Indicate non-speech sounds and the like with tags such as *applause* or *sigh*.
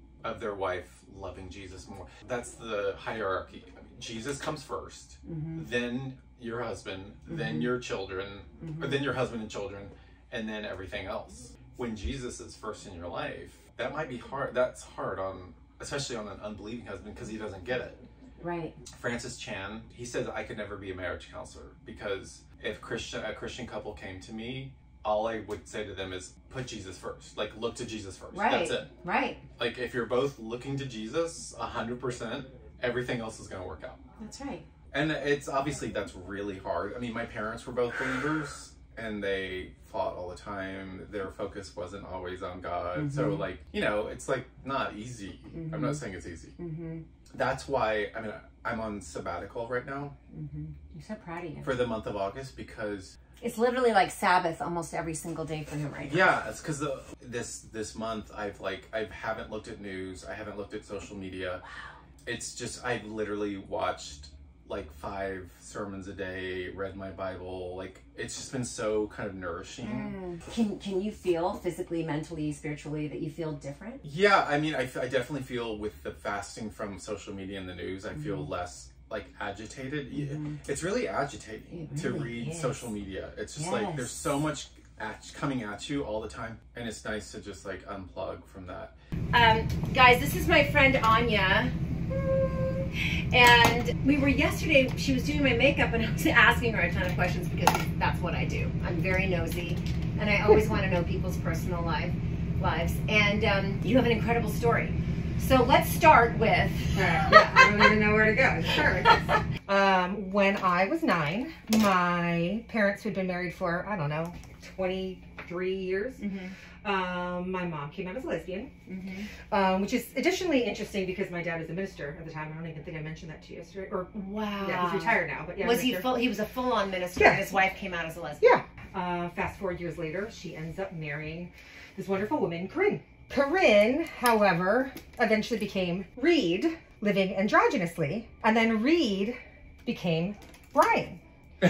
of their wife loving Jesus more. That's the hierarchy. I mean, Jesus comes 1st Mm-hmm. then your husband, then your children, or then your husband and children, and then everything else. When Jesus is first in your life, that might be hard. That's hard on, especially on an unbelieving husband because he doesn't get it. right. Francis Chan, he says I could never be a marriage counselor because if Christian a Christian couple came to me, all I would say to them is put Jesus first. Like look to Jesus first. Right. That's it. Right. Like if you're both looking to Jesus a hundred percent, everything else is gonna work out. That's right. And it's obviously that's really hard. I mean my parents were both believers and they fought all the time. Their focus wasn't always on God. So Mm-hmm. like, you know, it's like not easy. I'm not saying it's easy. Mm-hmm. That's why I mean I'm on sabbatical right now Mm-hmm. I'm so proud of you. for the month of August because It's literally like Sabbath almost every single day for him right now. yeah, it's because this this month I've like I haven't looked at news, I haven't looked at social media. Wow. It's just I've literally watched like five sermons a day, read my Bible. Like it's just been so kind of nourishing. Mm. Can can you feel physically, mentally, spiritually that you feel different? Yeah, I mean I, I definitely feel with the fasting from social media and the news, I feel mm-hmm. less like agitated. Yeah, mm-hmm. It's really agitating It to read is. social media. It's just like there's so much at, coming at you all the time, and it's nice to just like unplug from that. Um, guys, this is my friend Anya. And we were yesterday, she was doing my makeup and *laughs* I was asking her a ton of questions because that's what I do. I'm very nosy and I always want to know people's personal life lives. And um, you have an incredible story. So let's start with yeah, I don't even know where to go. Sure. *laughs* Um, when I was nine, my parents who'd been married for, I don't know, 23 years, um, my mom came out as a lesbian, um, which is additionally interesting because my dad was a minister at the time. I don't even think I mentioned that to you yesterday. Or, wow. yeah, he's retired now, but yeah. Was he full? He was a full-on minister, Yeah. and his wife came out as a lesbian. Yeah. Uh, fast forward years later, she ends up marrying this wonderful woman, Corinne. Corinne, however, eventually became Reed, living androgynously, and then Reed became Brian.